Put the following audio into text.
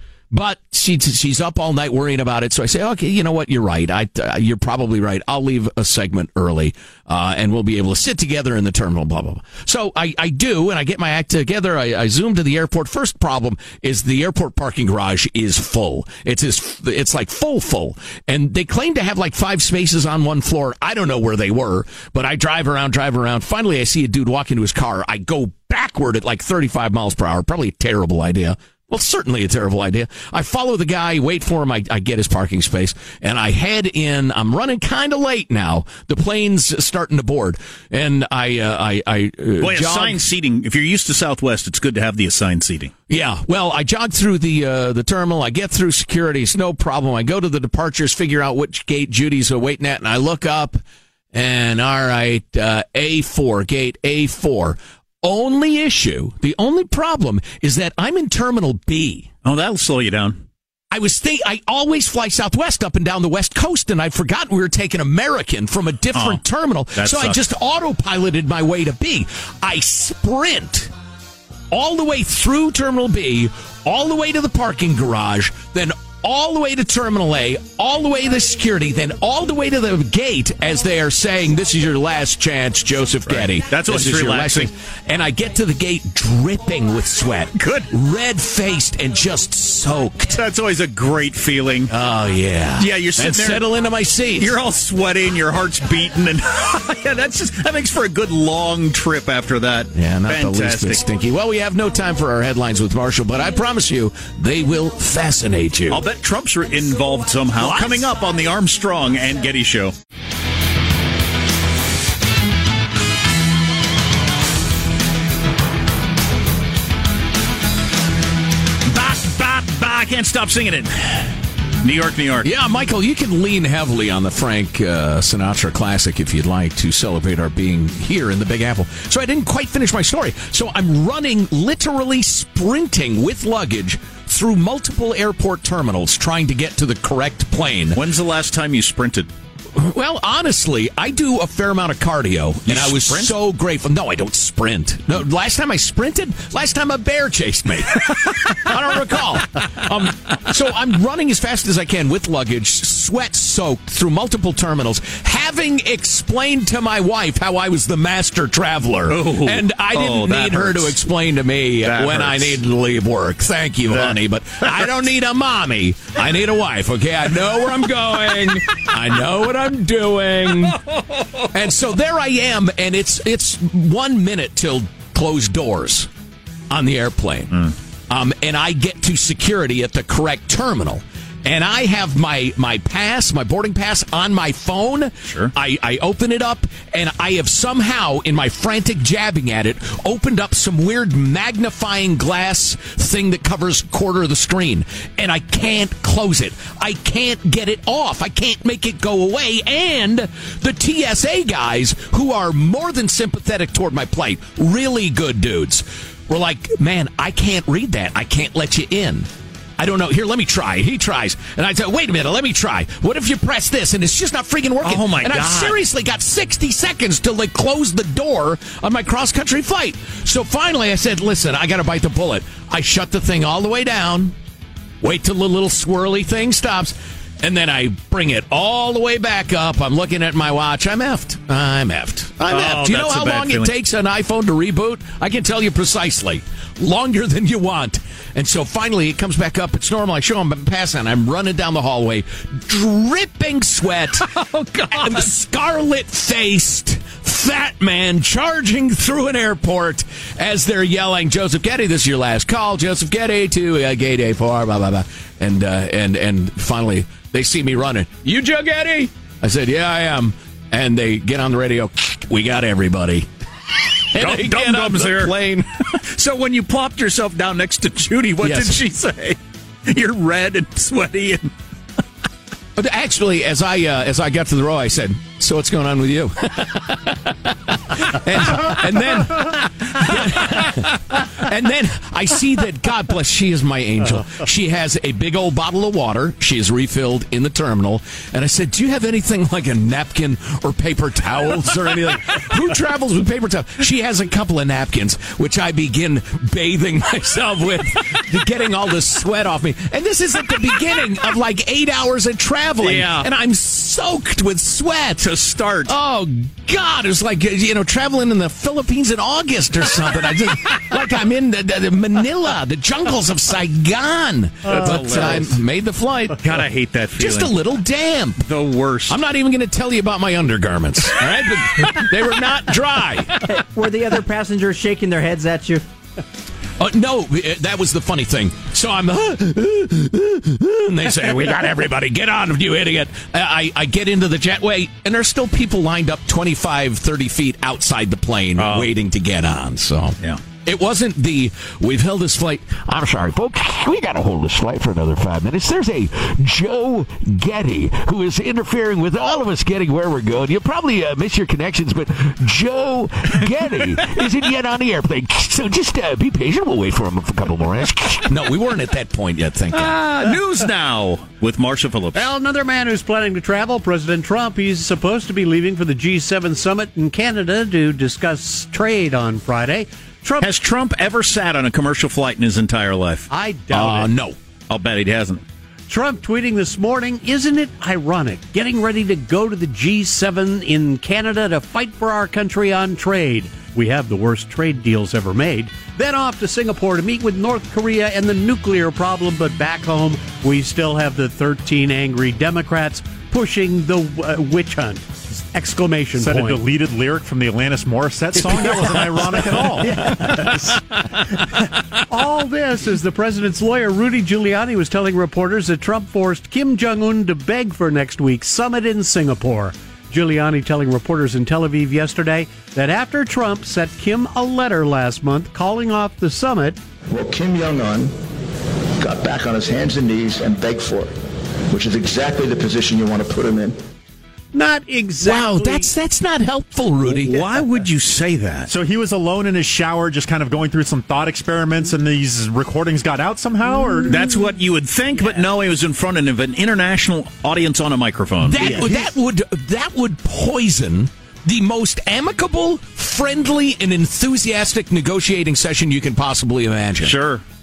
But she, she's up all night worrying about it. So I say, okay, you know what? You're right. I, uh, you're probably right. I'll leave a segment early, uh, and we'll be able to sit together in the terminal, blah, blah, blah. So I, I do, and I get my act together. I, I zoom to the airport. First problem is the airport parking garage is full. It's, it's like full, full. And they claim to have like five spaces on one floor. I don't know where they were, but I drive around, drive around. Finally, I see a dude walk into his car. I go backward at like 35 miles per hour. Probably a terrible idea. Well, certainly a terrible idea. I follow the guy, wait for him. I, I get his parking space, and I head in. I'm running kind of late now. The plane's starting to board, and I, uh, I, I uh, Boy, jog- assigned seating. If you're used to Southwest, it's good to have the assigned seating. Yeah, well, I jog through the uh, the terminal. I get through security. It's no problem. I go to the departures, figure out which gate Judy's waiting at, and I look up, and all right, uh, A4, gate A4. Only issue, the only problem is that I'm in Terminal B. Oh, that'll slow you down. I was think I always fly Southwest up and down the West Coast, and I'd forgotten we were taking American from a different Oh, terminal. So I just autopiloted my way to B. I sprint all the way through Terminal B, all the way to the parking garage, then all the way to Terminal A, all the way to security, then all the way to the gate as they are saying, "This is your last chance, Joseph Getty." That's what's This is your last relaxing. And I get to the gate dripping with sweat, Good. red faced and just soaked. That's always a great feeling. Oh yeah, Yeah, you're sitting and there- settle into my seat. You're all sweaty and your heart's beating, and yeah, that's just that makes for a good long trip after that. yeah, not the least bit stinky. Well, we have no time for our headlines with Marsha, but I promise you, they will fascinate you. I'll bet Trump's are involved somehow. What? Coming up on the Armstrong and Getty Show. Bah, bah, bah, I can't stop singing it. New York, New York. Yeah, Michael, you can lean heavily on the Frank uh, Sinatra classic if you'd like to celebrate our being here in the Big Apple. So I didn't quite finish my story. So I'm running, literally sprinting with luggage through multiple airport terminals trying to get to the correct plane. When's the last time you sprinted? Well, honestly, I do a fair amount of cardio, and I was sprint? so grateful. No, I don't sprint. No, last time I sprinted, last time a bear chased me. I don't recall. Um, so I'm running as fast as I can with luggage, sweat soaked through multiple terminals, having explained to my wife how I was the master traveler, Oh. and I didn't Oh, need her to explain to me That when I needed to leave work. Thank you, That- honey, but I don't need a mommy. I need a wife. Okay, I know where I'm going. I know what I'm doing. And so there I am, and it's it's one minute till closed doors on the airplane, um, and I get to security at the correct terminal. And I have my my pass, my boarding pass on my phone. Sure. I, I open it up, and I have somehow, in my frantic jabbing at it, opened up some weird magnifying glass thing that covers a quarter of the screen, and I can't close it. I can't get it off. I can't make it go away. And the TSA guys, who are more than sympathetic toward my plight, really good dudes, were like, "Man, I can't read that. I can't let you in." I don't know. Here, let me try. He tries. And I said, wait a minute, let me try. What if you press this and it's just not freaking working? Oh, my and I've seriously got 60 seconds to like close the door on my cross country flight. So finally I said, listen, I got to bite the bullet. I shut the thing all the way down, wait till the little swirly thing stops, and then I bring it all the way back up. I'm looking at my watch. I'm effed. I'm effed. I'm Oh, effed. Do you know how long feeling. it takes an iPhone to reboot? I can tell you precisely. Longer than you want. And so finally it comes back up. It's normal. I show him I'm passing. I'm running down the hallway, dripping sweat. oh, God. Scarlet faced fat man charging through an airport as they're yelling, Joseph Getty, this is your last call. Joseph Getty to uh, gate A4, blah, blah, blah. And, uh, and, and finally they see me running. You Joe Getty? I said, yeah, I am. And they get on the radio. We got everybody. Dum Dum Dum's here. Plane. so when you plopped yourself down next to Judy, what Yes. did she say? You're red and sweaty and But actually, as I uh, as I got to the row, I said, "So what's going on with you?" and, and then and then I see that God bless, she is my angel. She has a big old bottle of water. She is refilled in the terminal, and I said, "Do you have anything like a napkin or paper towels or anything?" Who travels with paper towels? She has a couple of napkins, which I begin bathing myself with, getting all the sweat off me. And this is at the beginning of like eight hours of traveling, Yeah. and I'm soaked with sweat to start. Oh God! It's like you know traveling in the Philippines in August or something. I just like I'm in the, the, the Manila, the jungles of Saigon. but uh, I made the flight. God, I hate that feeling. Just a little damp. The worst. I'm not even going to tell you about my undergarments. All right, but they were not dry. Were the other passengers shaking their heads at you? Uh, no, uh, that was the funny thing. So I'm, and they say, "We got everybody. Get on, you idiot!" I, I get into the jetway, and there's still people lined up 25, 30 feet outside the plane, waiting to get on. So Yeah. It wasn't the we've held this flight. I'm sorry, folks. We got to hold this flight for another five minutes. There's a Joe Getty who is interfering with all of us getting where we're going. You'll probably uh, miss your connections, but Joe Getty isn't yet on the airplane. So just uh, be patient. We'll wait for him for a couple more minutes. no, we weren't at that point yet. Thank God. Ah, news now with Marsha Phillips. Well, another man who's planning to travel, President Trump. He's supposed to be leaving for the G7 summit in Canada to discuss trade on Friday. Trump Has Trump ever sat on a commercial flight in his entire life? I doubt Uh, it. no. I'll bet he hasn't. Trump tweeting this morning, isn't it ironic? Getting ready to go to the G7 in Canada to fight for our country on trade. We have the worst trade deals ever made. Then off to Singapore to meet with North Korea and the nuclear problem, but back home, we still have the 13 angry Democrats pushing the uh, witch hunt. Exclamation Is that point. a deleted lyric from the Alanis Morissette song? That wasn't ironic at all. All this is the president's lawyer, Rudy Giuliani, was telling reporters that Trump forced Kim Jong un to beg for next week's summit in Singapore. Giuliani telling reporters in Tel Aviv yesterday that after Trump sent Kim a letter last month calling off the summit, Well, Kim Jong un got back on his hands and knees and begged for it, which is exactly the position you want to put him in. Not exactly. Wow, that's that's not helpful, Rudy. Why would you say that? So he was alone in his shower, just kind of going through some thought experiments, and these recordings got out somehow, or mm. That's what you would think, but no, he was in front of an international audience on a microphone. That would that would that would poison the most amicable, friendly, and enthusiastic negotiating session you can possibly imagine. Sure.